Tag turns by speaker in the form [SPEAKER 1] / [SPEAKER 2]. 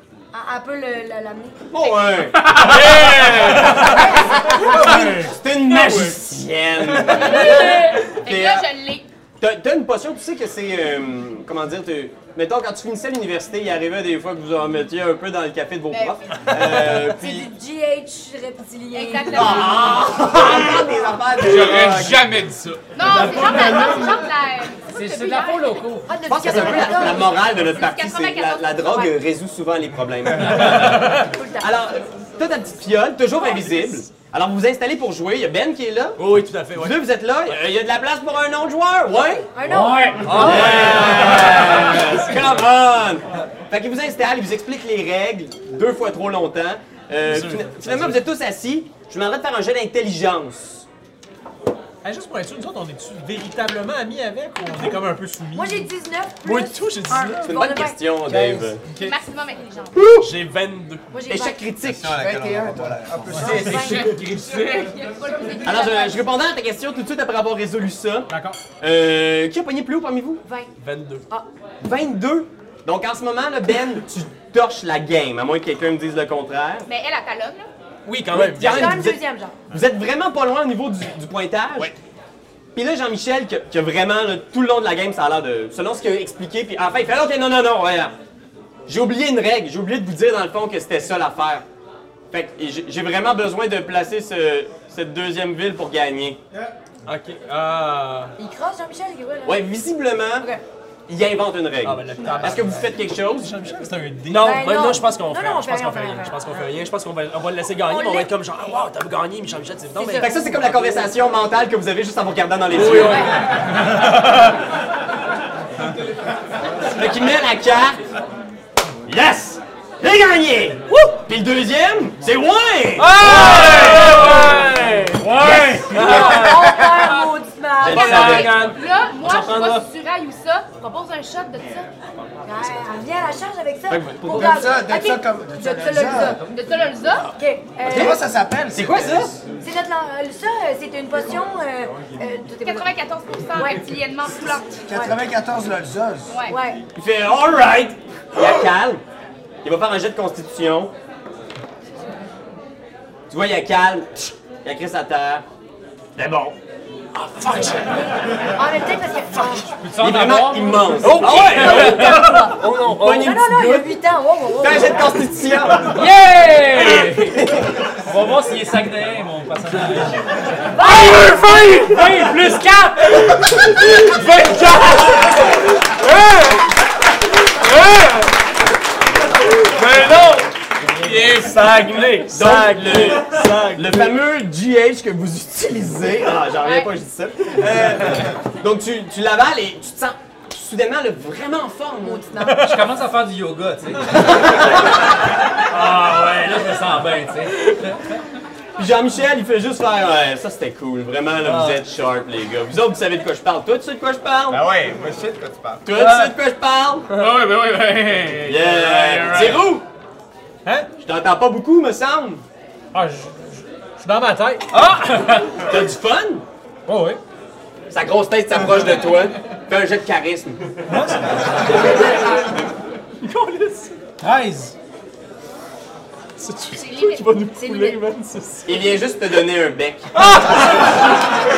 [SPEAKER 1] Elle elle peut le- le- l'amener.
[SPEAKER 2] Bon, euh, oh, ouais. C'était une magicienne.
[SPEAKER 3] Fait que là, je l'ai.
[SPEAKER 2] T'as t'as une potion, tu sais que c'est. euh, comment dire, t'es- mettons, quand tu finissais l'université, il arrivait des fois que vous en mettiez un peu dans le café de vos
[SPEAKER 3] Ben,
[SPEAKER 2] profs. Euh,
[SPEAKER 1] C'est
[SPEAKER 2] puis.
[SPEAKER 1] du GH reptilien.
[SPEAKER 3] Exactement.
[SPEAKER 2] Ah, des affaires de-
[SPEAKER 4] j'aurais jamais dit ça.
[SPEAKER 3] Non, c'est genre de la. non, C'est genre de la.
[SPEAKER 5] C'est c'est de la peau locaux.
[SPEAKER 1] Ah, de
[SPEAKER 2] Je pense que c'est un peu la, la morale de notre
[SPEAKER 3] C'est
[SPEAKER 2] partie, c'est que la, la
[SPEAKER 3] 94%.
[SPEAKER 2] drogue
[SPEAKER 1] Ouais.
[SPEAKER 2] résout souvent les problèmes.
[SPEAKER 1] tout le temps.
[SPEAKER 2] Alors, t'as ta petite fiole, toujours invisible. Alors, vous vous installez pour jouer, il y a Ben qui est là.
[SPEAKER 6] Oui, oui, tout à fait, ouais.
[SPEAKER 2] Vous deux, vous êtes là, il y a de la place pour un autre joueur, ouais? Euh,
[SPEAKER 1] Un autre.
[SPEAKER 2] Come on! Fait qu'il vous installe, il vous explique les règles deux fois trop longtemps. Euh, fina- finalement, vous êtes tous assis. Je vous demanderais de faire un jeu d'intelligence.
[SPEAKER 7] Ah, juste pour être sûr, nous autres, on est-tu véritablement amis avec ou on est comme un peu soumis?
[SPEAKER 1] Moi j'ai 19. Plus
[SPEAKER 7] Moi, tout, j'ai 19.
[SPEAKER 1] un.
[SPEAKER 2] C'est une
[SPEAKER 1] On a
[SPEAKER 2] bonne
[SPEAKER 1] vingt.
[SPEAKER 2] question, Dave.
[SPEAKER 3] Maximum intelligent.
[SPEAKER 6] J'ai 22.
[SPEAKER 1] Moi j'ai
[SPEAKER 2] Échec
[SPEAKER 1] 20.
[SPEAKER 2] critique.
[SPEAKER 8] Question à laquelle on va pas la réponse.
[SPEAKER 2] Alors, je, je répondais à ta question tout de suite après avoir résolu ça.
[SPEAKER 7] D'accord.
[SPEAKER 2] Euh, qui a pogné plus haut parmi vous?
[SPEAKER 1] 20.
[SPEAKER 6] 22.
[SPEAKER 2] 22. Donc, en ce moment, là, Ben, tu torches la game, à moins que quelqu'un me dise le contraire.
[SPEAKER 3] Mais elle, elle talonne, là.
[SPEAKER 6] Oui, quand même.
[SPEAKER 2] Quand même,
[SPEAKER 1] Quand même
[SPEAKER 2] vous êtes-
[SPEAKER 1] deuxième, genre.
[SPEAKER 2] Vous êtes vraiment pas loin au niveau du, du pointage. Puis là, Jean-Michel, qui, a- qui a vraiment, là, tout le long de la game, ça a l'air de. Selon ce qu'il a expliqué, puis enfin, il fait OK, non, non, non, regarde. J'ai oublié une règle. J'ai oublié de vous dire, dans le fond, que c'était ça l'affaire. Fait que j'ai j'ai vraiment besoin de placer ce- cette deuxième ville pour gagner.
[SPEAKER 6] Ok. Ah.
[SPEAKER 1] Il crosse Jean-Michel, il est là.
[SPEAKER 2] Ouais, visiblement,
[SPEAKER 1] Ok.
[SPEAKER 2] il invente une règle.
[SPEAKER 6] Ah, ben, le tabarnak.
[SPEAKER 2] Est-ce que vous faites quelque chose?
[SPEAKER 7] Jean-Michel, c'est un dé.
[SPEAKER 6] Non,
[SPEAKER 1] Ben
[SPEAKER 6] maintenant
[SPEAKER 1] non.
[SPEAKER 6] je pense qu'on
[SPEAKER 1] Non,
[SPEAKER 6] fait,
[SPEAKER 1] non, on
[SPEAKER 6] rien. je pense
[SPEAKER 1] fait
[SPEAKER 6] qu'on
[SPEAKER 1] rien,
[SPEAKER 6] fait rien, je pense qu'on fait rien, je pense qu'on va, on va le laisser
[SPEAKER 1] On
[SPEAKER 6] gagner, mais on
[SPEAKER 1] l'a-
[SPEAKER 6] va être comme genre, Ah, wow, t'as gagné, mais Jean-Michel, c'est non, mais.
[SPEAKER 1] ça.
[SPEAKER 2] Fait que ça, c'est comme la conversation mentale que vous avez juste en vous regardant dans les
[SPEAKER 6] Oui,
[SPEAKER 2] yeux.
[SPEAKER 6] oui.
[SPEAKER 2] Fait qu'il Euh, met la carte. Yes! J'ai gagné! Wouh! Puis le deuxième, c'est ouais!
[SPEAKER 6] Ah! Ouais!
[SPEAKER 5] Ouais!
[SPEAKER 1] On perd maudit match.
[SPEAKER 2] Je le savais.
[SPEAKER 3] Là, moi,
[SPEAKER 6] s'en
[SPEAKER 3] je suis
[SPEAKER 6] prendra.
[SPEAKER 3] pas si tu railles ou ça. Propose un shot de ça.
[SPEAKER 1] Ouais, Elle vient à la charge avec ça.
[SPEAKER 9] Pour
[SPEAKER 1] Pour
[SPEAKER 9] de ça, de
[SPEAKER 1] Ok.
[SPEAKER 9] ça comme. De
[SPEAKER 3] De ça, le ça. De ça, le ça.
[SPEAKER 1] Ok, euh,
[SPEAKER 9] Comment ça s'appelle?
[SPEAKER 2] C'est quoi ça?
[SPEAKER 1] c'est notre lan- ça, euh, c'est une potion. euh, euh, tout est-
[SPEAKER 3] 94 reptiliennement blanc.
[SPEAKER 9] 94 Lolzos.
[SPEAKER 3] Ouais.
[SPEAKER 1] Ouais.
[SPEAKER 2] Il fait alright! Il a calme. Il va faire un jet de constitution. Tu vois, il a calme. Tch! Il a Chris à terre. C'est bon.
[SPEAKER 1] En même temps, parce que.
[SPEAKER 5] Peux-tu
[SPEAKER 2] Il est
[SPEAKER 5] en
[SPEAKER 2] vraiment
[SPEAKER 5] avoir?
[SPEAKER 2] immense.
[SPEAKER 6] Oh, ouais!
[SPEAKER 5] Ah
[SPEAKER 2] Oh non,
[SPEAKER 1] Non, non, non, il y a 8 ans. Oh, Wow, wow, wow.
[SPEAKER 2] Fais un jet de constitution!
[SPEAKER 5] Yeah! On va voir s'il est sacréen, mon personnage.
[SPEAKER 2] Hey,
[SPEAKER 5] 20 plus 4!
[SPEAKER 6] Mais non!
[SPEAKER 4] Yes!
[SPEAKER 6] Saguenay! Saguenay!
[SPEAKER 2] Le fameux GH que vous utilisez. Ah, j'en reviens pas, je dis ça. Euh, donc, tu, tu l'avales et tu te sens soudainement le vraiment en forme. maudit.
[SPEAKER 5] Je commence à faire du yoga, tu sais. Ah ouais, là, je me sens bien, tu sais.
[SPEAKER 2] Puis Jean-Michel, il fait juste faire ouais, ça c'était cool. Vraiment, là, vous êtes sharp, les gars. Vous autres, vous savez de quoi je parle. Toi, tu sais de quoi je parle?
[SPEAKER 8] Ah ouais, moi je sais de quoi tu parles.
[SPEAKER 2] Toi, tu sais de quoi je parle?
[SPEAKER 4] Ah ouais, ben ouais, ben.
[SPEAKER 2] Yeah! C'est roux!
[SPEAKER 7] Hein?
[SPEAKER 2] Je t'entends pas beaucoup, me semble.
[SPEAKER 7] Ah, je je- je suis dans ma tête.
[SPEAKER 2] T'as du fun?
[SPEAKER 7] Oh oui.
[SPEAKER 2] Sa grosse tête s'approche de toi. Fais un jet de charisme.
[SPEAKER 7] 13.
[SPEAKER 3] C'est limite.
[SPEAKER 1] C'est limite.
[SPEAKER 2] Il vient juste te donner un bec.
[SPEAKER 1] Ah!